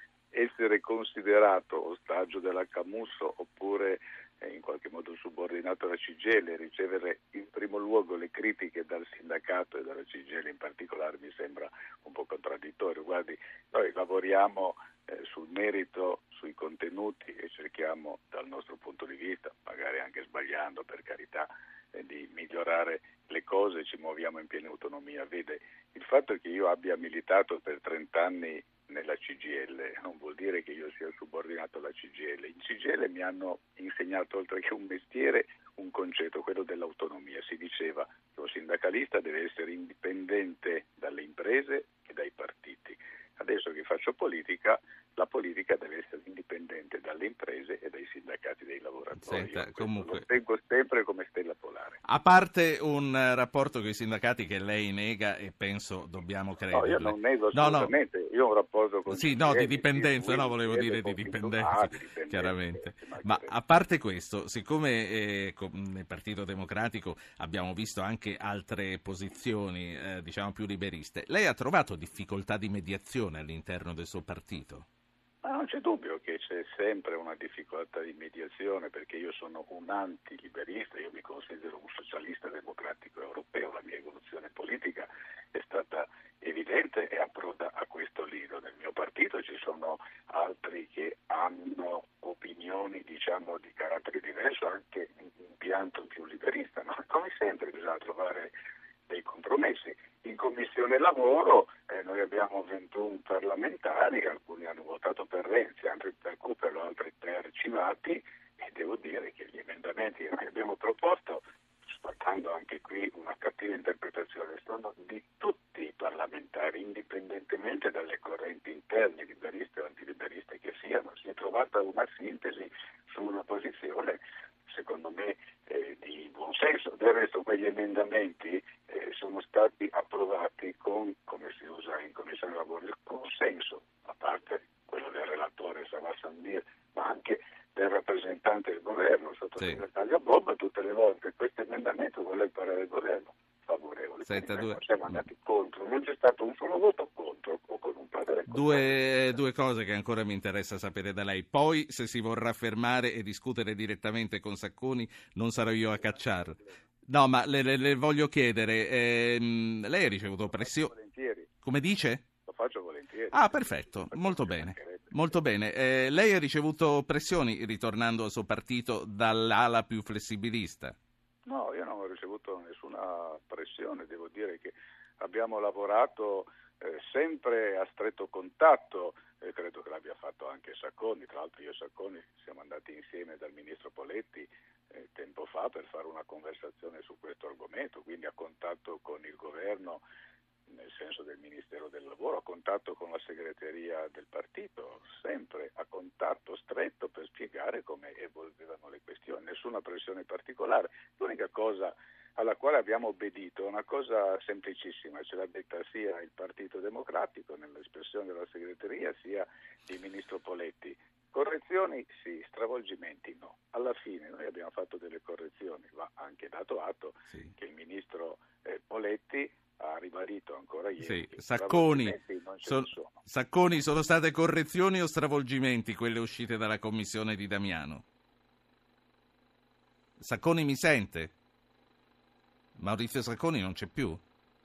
essere considerato ostaggio della Camusso oppure in qualche modo subordinato alla CGL, ricevere in primo luogo le critiche dal sindacato e dalla CGL in particolare mi sembra un po' contraddittorio. Guardi, noi lavoriamo eh, sul merito, sui contenuti e cerchiamo dal nostro punto di vista, magari anche sbagliando per carità, eh, di migliorare le cose, ci muoviamo in piena autonomia. Vede, il fatto che io abbia militato per 30 anni nella CGL non vuol dire che io sia subordinato alla CGL. In CGL mi hanno insegnato oltre che un mestiere un concetto, quello dell'autonomia. Si diceva che un sindacalista deve essere indipendente dalle imprese e dai partiti. Adesso che faccio politica, la politica deve essere indipendente dalle imprese e dai sindacati dei lavoratori. Senta, comunque- Lo tengo sempre come stella polare. A parte un eh, rapporto con i sindacati che lei nega e penso dobbiamo No, crederle. io non nego No, no. assolutamente, io ho un rapporto con Sì, i no, di dipendenza, no, volevo dire di dipendenza, di dipendenza, chiaramente. Ma a parte questo, siccome eh, co- nel Partito Democratico abbiamo visto anche altre posizioni, eh, diciamo più liberiste, lei ha trovato difficoltà di mediazione all'interno del suo partito? Ma non c'è dubbio che c'è sempre una difficoltà di mediazione perché io sono un antiliberista, io mi considero un socialista democratico europeo, la mia evoluzione politica è stata evidente e approda a questo lido. Nel mio partito ci sono altri che hanno opinioni diciamo di carattere diverso, anche un impianto più liberista, ma come sempre bisogna trovare dei compromessi. In Commissione Lavoro eh, noi abbiamo 21 parlamentari, alcuni hanno votato per Renzi, altri per Cupero, altri per Civati e devo dire che gli emendamenti che noi abbiamo proposto, sfruttando anche qui una cattiva interpretazione, sono di tutti i parlamentari, indipendentemente dalle correnti interne, liberiste o antiliberiste che siano. Si è trovata una sintesi su una posizione, secondo me, eh, di buon senso. Del resto quegli emendamenti sono stati approvati con, come si usa in Commissione Lavoro, il consenso, a parte quello del relatore Savasandir, ma anche del rappresentante del governo, il sottosegretario sì. Bomba, tutte le volte questo emendamento vuole il parere del governo favorevole. Senta, due... Siamo mm. andati contro, non c'è stato un solo voto contro o con un parere due, eh, due cose che ancora mi interessa sapere da lei. Poi, se si vorrà fermare e discutere direttamente con Sacconi, non sarò io a cacciarlo. No, ma le, le, le voglio chiedere, ehm, lei ha ricevuto pressione? Volentieri. Come dice? Lo faccio volentieri. Ah, perfetto, molto bene. Molto bene. Eh, lei ha ricevuto pressioni ritornando al suo partito dall'ala più flessibilista? No, io non ho ricevuto nessuna pressione, devo dire che abbiamo lavorato eh, sempre a stretto contatto, eh, credo che l'abbia fatto anche Sacconi, tra l'altro io e Sacconi siamo andati insieme dal ministro Poletti fa per fare una conversazione su questo argomento, quindi a contatto con il governo nel senso del Ministero del Lavoro, a contatto con la segreteria del partito, sempre a contatto stretto per spiegare come evolvevano le questioni, nessuna pressione particolare. L'unica cosa alla quale abbiamo obbedito è una cosa semplicissima, ce l'ha detta sia il Partito Democratico nell'espressione della segreteria sia il Ministro Poletti. Correzioni sì, stravolgimenti no. Alla fine noi abbiamo fatto delle correzioni, va anche dato atto sì. che il Ministro eh, Poletti ha ribadito ancora ieri. Sì. Sacconi, so, sono. Sacconi, sono state correzioni o stravolgimenti quelle uscite dalla commissione di Damiano? Sacconi mi sente? Maurizio Sacconi non c'è più?